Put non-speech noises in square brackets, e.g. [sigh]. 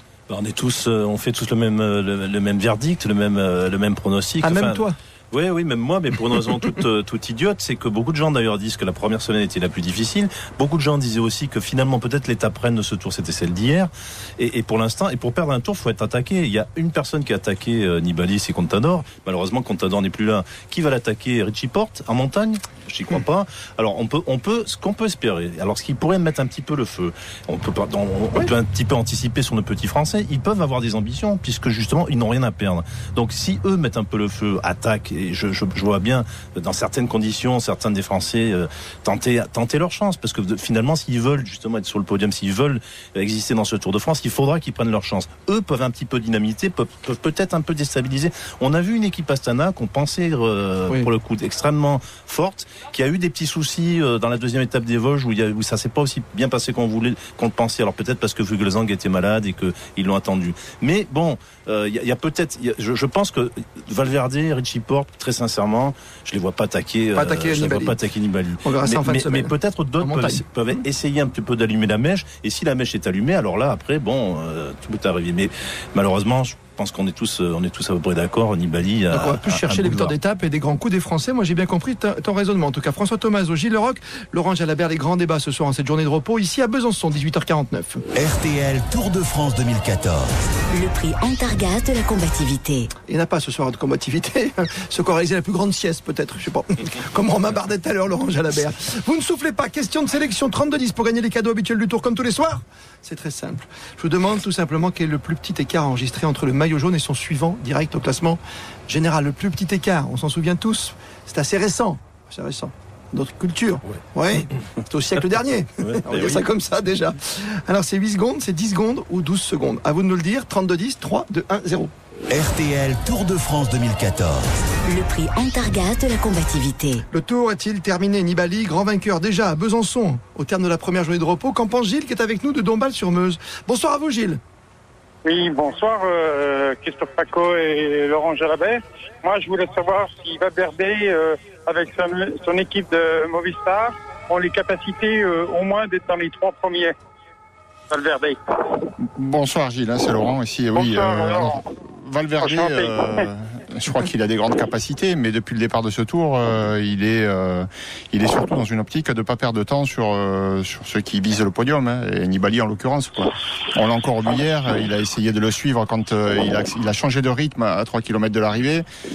bah, on est tous, euh, on fait tous le même, le, même verdict, le même, le même pronostic. Ah, même toi oui, oui, même moi, mais pour une raison toute, euh, toute idiote, c'est que beaucoup de gens d'ailleurs disent que la première semaine était la plus difficile. Beaucoup de gens disaient aussi que finalement peut-être l'étape reine de ce tour c'était celle d'hier. Et, et, pour l'instant, et pour perdre un tour, faut être attaqué. Il y a une personne qui a attaqué euh, Nibali, c'est Contador. Malheureusement, Contador n'est plus là. Qui va l'attaquer? Richie Porte en montagne? J'y crois pas. Alors on peut, on peut, ce qu'on peut espérer. Alors ce qui pourrait mettre un petit peu le feu, on peut, on, peut un petit peu anticiper sur nos petits Français. Ils peuvent avoir des ambitions puisque justement ils n'ont rien à perdre. Donc si eux mettent un peu le feu, attaquent et je, je, je, vois bien dans certaines conditions certains des Français euh, tenter tenter leur chance parce que finalement s'ils veulent justement être sur le podium, s'ils veulent exister dans ce Tour de France, il faudra qu'ils prennent leur chance. Eux peuvent un petit peu dynamiter, peuvent, peut-être un peu déstabiliser. On a vu une équipe Astana qu'on pensait euh, pour le coup extrêmement forte, qui a eu des petits soucis euh, dans la deuxième étape des Vosges où, il y a, où ça s'est pas aussi bien passé qu'on voulait qu'on le pensait. Alors peut-être parce que Vugelsang était malade et qu'ils l'ont attendu. Mais bon, euh, il y, a, peut-être, je, je, pense que Valverde, Richie Porte, très sincèrement, je les vois pas attaquer. Pas attaquer je les vois pas attaquer Nibali. On verra ça mais, en fin mais, mais peut-être d'autres peuvent, peuvent, essayer un petit peu d'allumer la mèche. Et si la mèche est allumée, alors là, après, bon, euh, tout peut arriver. Mais malheureusement, je pense qu'on est tous, euh, on est tous à peu près d'accord. Nibali. A, on va plus chercher les victoires d'étape et des grands coups des Français. Moi, j'ai bien compris ton raisonnement. En tout cas, François Thomas, Gilles Leroc, Laurent Jalabert, les grands débats ce soir en cette journée de repos ici à Besançon, 18h49. RTL Tour de France 2014. Le prix Antargaz de la combativité. Il n'y en a pas ce soir de combativité. [laughs] Ce qu'on réalisé la plus grande sieste, peut-être. Je sais pas. [laughs] Comme Romain Bardet tout à l'heure, Laurent Jalabert. Vous ne soufflez pas. Question de sélection 32-10 pour gagner les cadeaux habituels du tour comme tous les soirs. C'est très simple. Je vous demande tout simplement quel est le plus petit écart enregistré entre le maillot jaune et son suivant direct au classement général. Le plus petit écart, on s'en souvient tous. C'est assez récent. C'est récent. Notre culture. Oui. Ouais. C'est au siècle dernier. [laughs] Ouais, on dit oui. ça comme ça déjà. Alors c'est 8 secondes, c'est 10 secondes ou 12 secondes. À vous de nous le dire. 32-10, 3, 2, 1, 0. RTL Tour de France 2014. Le prix Antargaz de la combativité. Le tour est-il terminé? Nibali, grand vainqueur déjà à Besançon, au terme de la première journée de repos. Qu'en pense Gilles qui est avec nous de Dombasle-sur-Meuse? Bonsoir à vous Gilles. Oui, bonsoir euh, Christophe Paco et Laurent Jalabert. Moi, je voulais savoir si Valverde, euh, avec son, son, équipe de Movistar, ont les capacités euh, au moins d'être dans les trois premiers. Valverde. Bonsoir Gilles, hein, c'est Laurent ici. Oui, Bonsoir, Valverde, euh, je crois qu'il a des grandes capacités, mais depuis le départ de ce tour, euh, il est, euh, il est surtout dans une optique de ne pas perdre de temps sur euh, sur ceux qui visent le podium, hein, et Nibali en l'occurrence. On l'a encore vu hier, il a essayé de le suivre quand euh, il, a, il a changé de rythme à 3 km de l'arrivée.